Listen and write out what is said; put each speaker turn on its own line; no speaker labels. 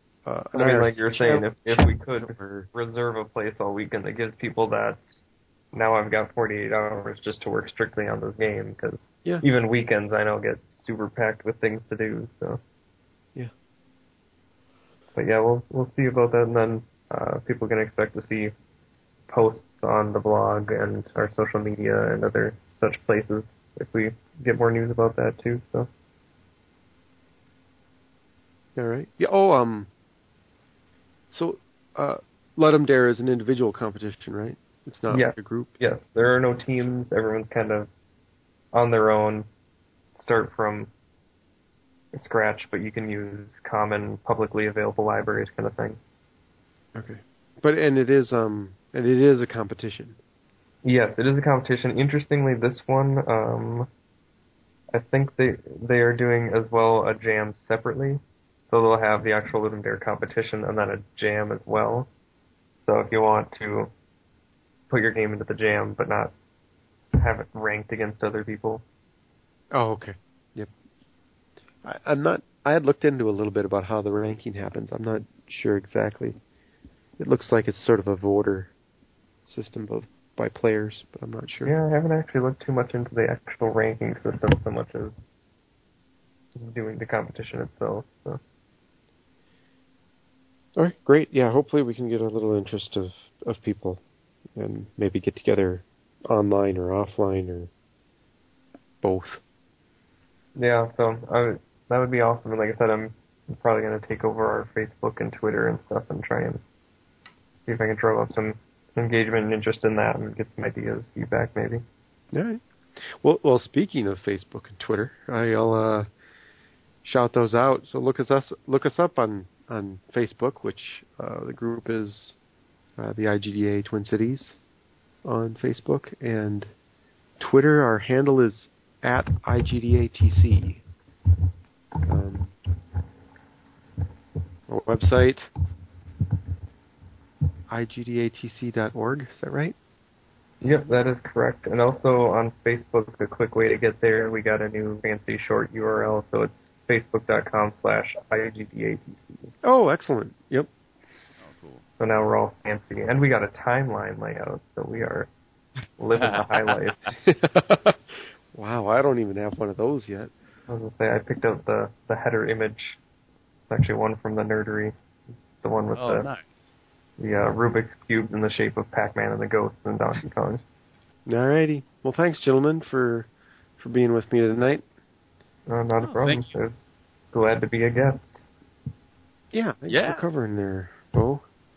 uh
I mean, like you're saying, if if we could reserve a place all weekend that gives people that now I've got 48 hours just to work strictly on this game because
Yeah.
even weekends I know get super packed with things to do. So
Yeah.
But yeah, we'll we'll see about that, and then uh, people can expect to see posts on the blog and our social media and other such places if we get more news about that too. So
all right. Yeah, oh um so uh Ludum Dare is an individual competition, right? It's not
Yeah.
like a group.
yes, there are no teams. Everyone's kind of on their own. Start from scratch, but you can use common publicly available libraries kind of thing.
Okay. But and it is um and it is a competition.
Yes, it is a competition. Interestingly, this one, um, I think they they are doing as well a jam separately. So they'll have the actual Ludum Dare competition and then a jam as well. So if you want to put your game into the jam but not have it ranked against other people,
Oh, okay. Yep. I, I'm not. I had looked into a little bit about how the ranking happens. I'm not sure exactly. It looks like it's sort of a voter system of by players, but I'm not sure.
yeah, I haven't actually looked too much into the actual ranking system so much as doing the competition itself. So.
All right, great. Yeah, hopefully we can get a little interest of of people, and maybe get together online or offline or both.
Yeah, so I would, that would be awesome. And like I said, I'm probably going to take over our Facebook and Twitter and stuff and try and see if I can drum up some engagement and interest in that and get some ideas, feedback maybe.
All right. Well, well. Speaking of Facebook and Twitter, I'll uh, shout those out. So look us look us up on on Facebook, which uh, the group is uh, the IGDA Twin Cities on Facebook, and Twitter. Our handle is at IGDATC. Um, our website igdatc.org. Is that right?
Yep, that is correct. And also on Facebook, a quick way to get there, we got a new fancy short URL, so it's facebook.com slash IGDATC.
Oh, excellent. Yep.
Oh, cool.
So now we're all fancy. And we got a timeline layout, so we are living the high life.
wow, I don't even have one of those yet.
I was gonna say I picked out the the header image. It's actually one from the nerdery. The one with
Oh,
the
nice.
The uh, Rubik's cube in the shape of Pac-Man and the ghosts and Donkey Kong.
Alrighty. Well, thanks, gentlemen, for for being with me tonight.
Uh, not a
Oh,
problem.
thank you.
Uh, Glad to be a guest.
Yeah, thanks
Yeah.
for covering there, Bo.